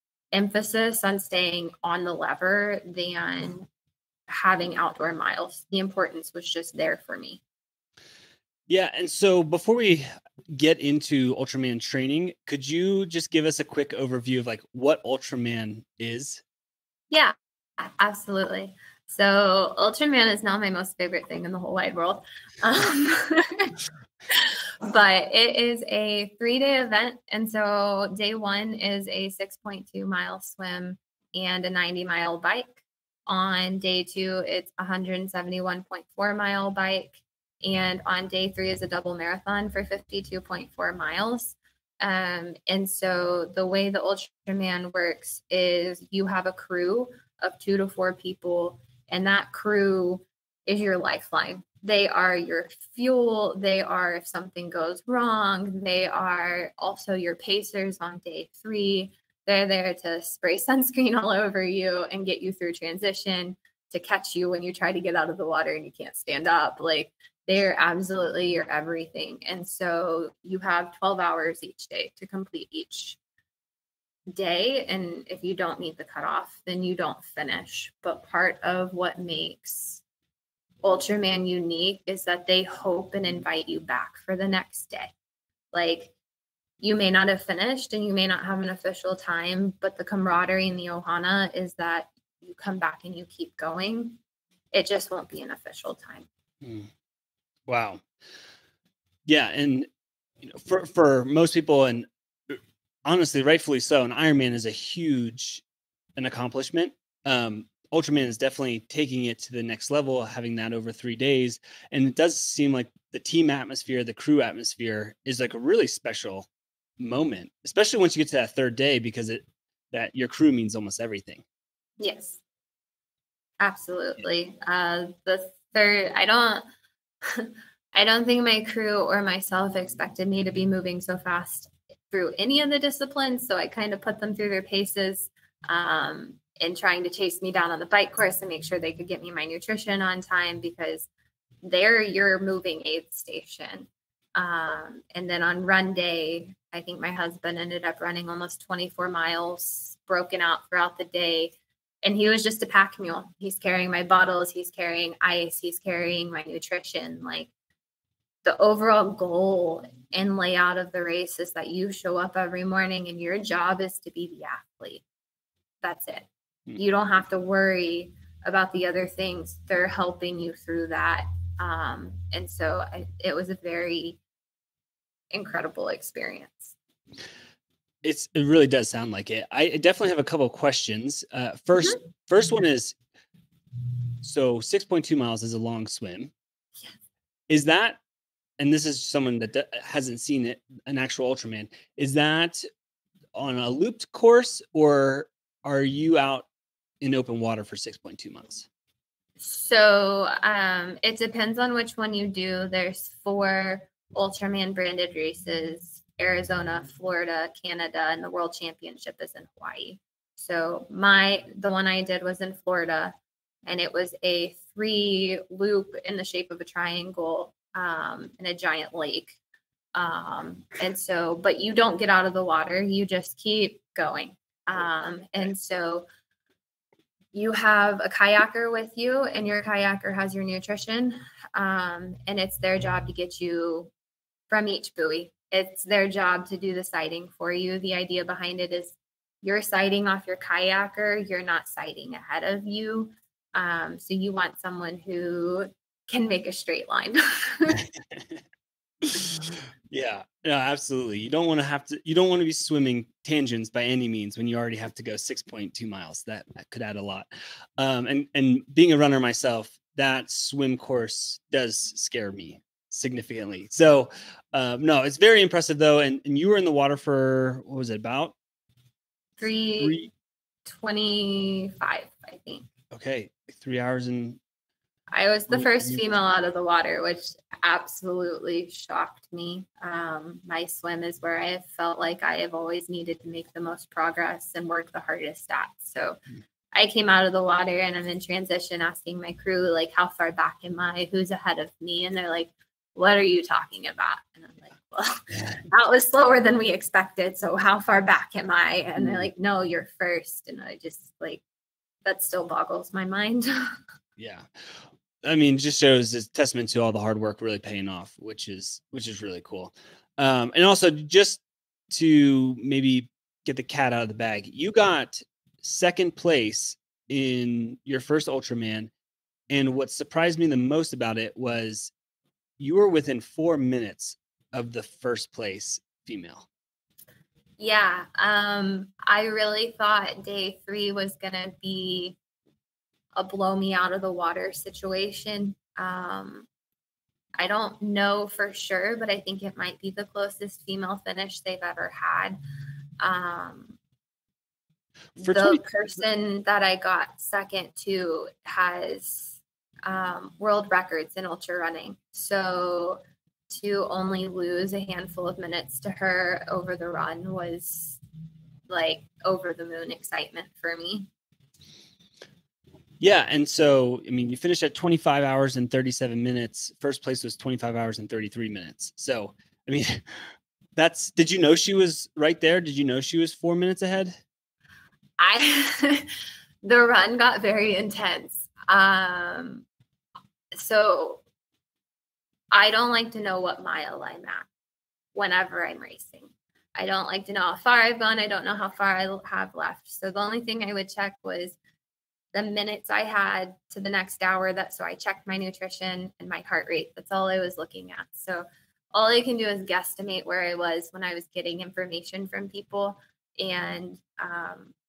emphasis on staying on the lever than having outdoor miles. The importance was just there for me. Yeah. And so before we get into Ultraman training, could you just give us a quick overview of like what Ultraman is? Yeah, absolutely. So Ultraman is not my most favorite thing in the whole wide world. Um, but it is a three day event. And so day one is a 6.2 mile swim and a 90 mile bike. On day two, it's 171.4 mile bike. And on day three is a double marathon for 52.4 miles. Um, and so the way the Ultraman works is you have a crew of two to four people and that crew is your lifeline. They are your fuel. They are, if something goes wrong, they are also your pacers on day three. They're there to spray sunscreen all over you and get you through transition to catch you when you try to get out of the water and you can't stand up. Like they're absolutely your everything. And so you have 12 hours each day to complete each day and if you don't meet the cutoff then you don't finish. But part of what makes ultraman unique is that they hope and invite you back for the next day. Like you may not have finished and you may not have an official time but the camaraderie in the ohana is that you come back and you keep going. It just won't be an official time. Mm. wow. Yeah and you know for for most people and honestly, rightfully so. And Ironman is a huge an accomplishment. Um, Ultraman is definitely taking it to the next level, having that over three days. And it does seem like the team atmosphere, the crew atmosphere is like a really special moment, especially once you get to that third day, because it that your crew means almost everything. Yes. Absolutely. Uh the third I don't I don't think my crew or myself expected me to be moving so fast through any of the disciplines. So I kind of put them through their paces um, and trying to chase me down on the bike course and make sure they could get me my nutrition on time because they're your moving aid station. Um, and then on run day, I think my husband ended up running almost 24 miles, broken out throughout the day. And he was just a pack mule. He's carrying my bottles, he's carrying ice, he's carrying my nutrition. Like the overall goal and layout of the race is that you show up every morning and your job is to be the athlete. That's it. Mm-hmm. You don't have to worry about the other things. They're helping you through that Um, and so I, it was a very incredible experience. It's it really does sound like it. I definitely have a couple questions. Uh, 1st mm-hmm. first one is so 6.2 miles is a long swim. Yes. Is that and this is someone that hasn't seen it an actual ultraman is that on a looped course or are you out in open water for 6.2 months? so um, it depends on which one you do there's four ultraman branded races arizona florida canada and the world championship is in hawaii so my the one i did was in florida and it was a three loop in the shape of a triangle um, in a giant lake. Um, and so, but you don't get out of the water, you just keep going. Um, and so you have a kayaker with you, and your kayaker has your nutrition, um, and it's their job to get you from each buoy. It's their job to do the sighting for you. The idea behind it is you're sighting off your kayaker, you're not sighting ahead of you. Um, so you want someone who can make a straight line. yeah, yeah, absolutely. You don't want to have to. You don't want to be swimming tangents by any means when you already have to go six point two miles. That, that could add a lot. Um, and and being a runner myself, that swim course does scare me significantly. So, um, no, it's very impressive though. And and you were in the water for what was it about? Three, three? 25, I think. Okay, three hours and I was the first female out of the water, which absolutely shocked me. Um, my swim is where I have felt like I have always needed to make the most progress and work the hardest at. So hmm. I came out of the water and I'm in transition asking my crew, like, how far back am I? Who's ahead of me? And they're like, what are you talking about? And I'm like, well, that was slower than we expected. So how far back am I? And they're hmm. like, no, you're first. And I just like, that still boggles my mind. yeah. I mean, just shows a testament to all the hard work really paying off, which is which is really cool. Um, and also just to maybe get the cat out of the bag, you got second place in your first Ultraman, and what surprised me the most about it was you were within four minutes of the first place female. Yeah, um, I really thought day three was gonna be a blow me out of the water situation. Um, I don't know for sure, but I think it might be the closest female finish they've ever had. Um, for the 20- person that I got second to has um, world records in ultra running. So to only lose a handful of minutes to her over the run was like over the moon excitement for me. Yeah, and so I mean, you finished at 25 hours and 37 minutes. First place was 25 hours and 33 minutes. So, I mean, that's did you know she was right there? Did you know she was 4 minutes ahead? I the run got very intense. Um so I don't like to know what mile I'm at whenever I'm racing. I don't like to know how far I've gone. I don't know how far I have left. So the only thing I would check was the minutes I had to the next hour. That so I checked my nutrition and my heart rate. That's all I was looking at. So all I can do is guesstimate where I was when I was getting information from people. And um,